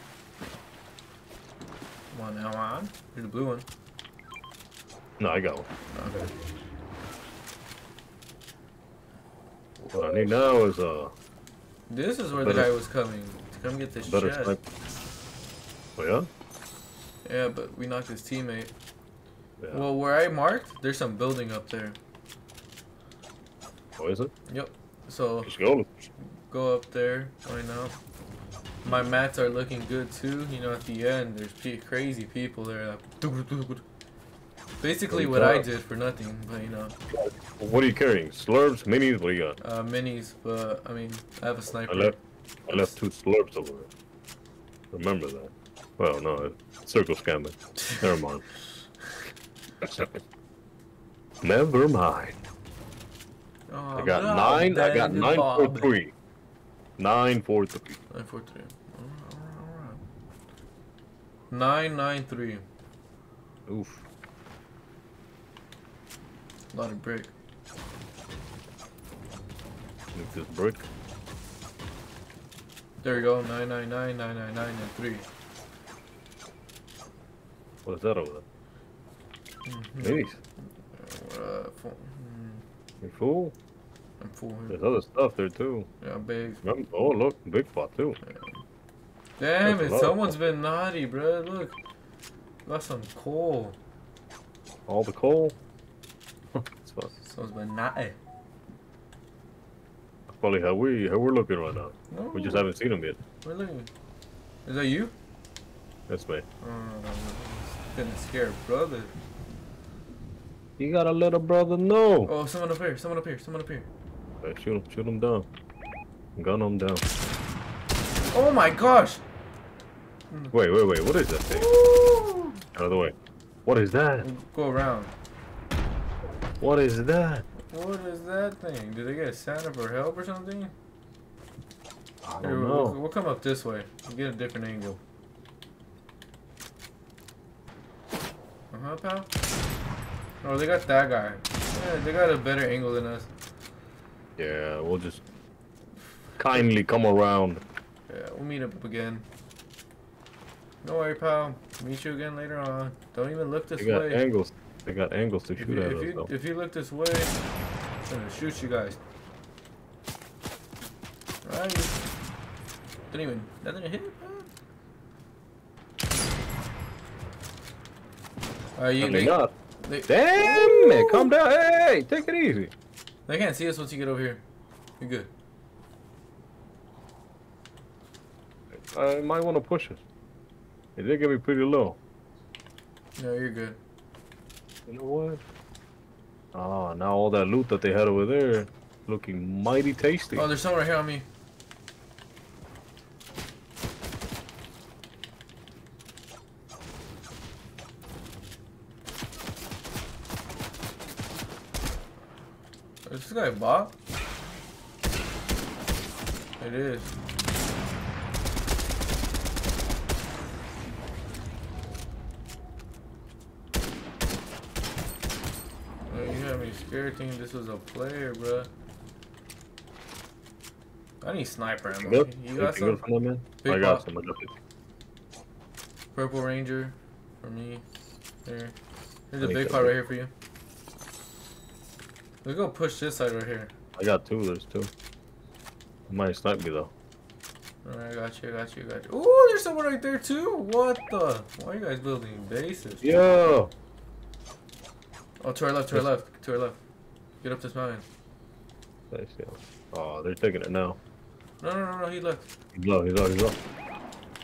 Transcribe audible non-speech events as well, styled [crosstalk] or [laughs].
One on now, on. Here's the blue one. No, I got one. Okay. What I need now is uh, This is where the guy was coming. To come get this better chest. snipe. Oh yeah. Yeah, but we knocked his teammate. Yeah. Well, where I marked, there's some building up there. oh, is it? Yep. So Let's go. go up there right now. My mats are looking good too. You know, at the end, there's pe- crazy people there. Like, basically, what I did for nothing, but you know, What are you carrying? Slurps, minis. What do you got? uh, minis. But I mean, I have a sniper. I left. I left two slurps over there. Remember that. Well, no, circle scamming. Never mind. [laughs] Never mind. Oh, I got no, nine. I got nine four three. Nine four three. Nine four three. Alright, alright, alright. Nine nine three. Oof. A lot of brick. Make this brick. There you go. Nine nine nine nine nine nine and three. What is that over there? Mhm. Minis. Uh, four, mm, You fool. I'm full. There's other stuff there too. Yeah, big. Oh look, big pot too. Damn That's it, someone's been naughty, bro. Look. Got some coal. All the coal. Someone's been naughty. That's probably how we how we're looking right now. No, We just haven't seen them yet. We're looking. Is that you? That's me. Oh, gonna scare brother. You got a little brother? No. Oh, someone up here, someone up here, someone up here. Hey, shoot him! Shoot him down. Gun him down. Oh my gosh! Wait, wait, wait. What is that thing? Woo! Out of the way. What is that? Go around. What is that? What is that thing? Did they get a sign up for help or something? I Here, don't we'll, know. we'll come up this way. We'll get a different angle. Uh huh, pal. Oh, they got that guy. Yeah, they got a better angle than us. Yeah, we'll just kindly come around. Yeah, we'll meet up again. No worry, pal. Meet you again later on. Don't even look this They got way. angles. They got angles to If shoot you, at if, us. you, though. if you look this way, I'm gonna shoot you guys. Right. Didn't even. nothing didn't hit. Are you? They, Damn it! Calm down. Hey, take it easy. they can't see us once you get over here. You're good. I might want to push it. It did get me pretty low. No, you're good. You know what? Ah, now all that loot that they had over there looking mighty tasty. Oh, there's someone right here on me. Is this guy a bot? It is. Oh, you had scared thinking this was a player, bruh. I need sniper ammo. good? You got some? man? I got some. I got it. Purple Ranger for me. There. There's a big pot right here for you. Let's go push this side right here. I got two. There's two. It might snipe me though. Alright, I got you, I got you, I got you. Ooh, there's someone right there too. What the? Why are you guys building bases? Yo! Oh, to our left, to our left, to our left. Get up this mountain. Nice, yeah. Oh, they're taking it now. No, no, no, no, he left. He's low. He's low. He's low.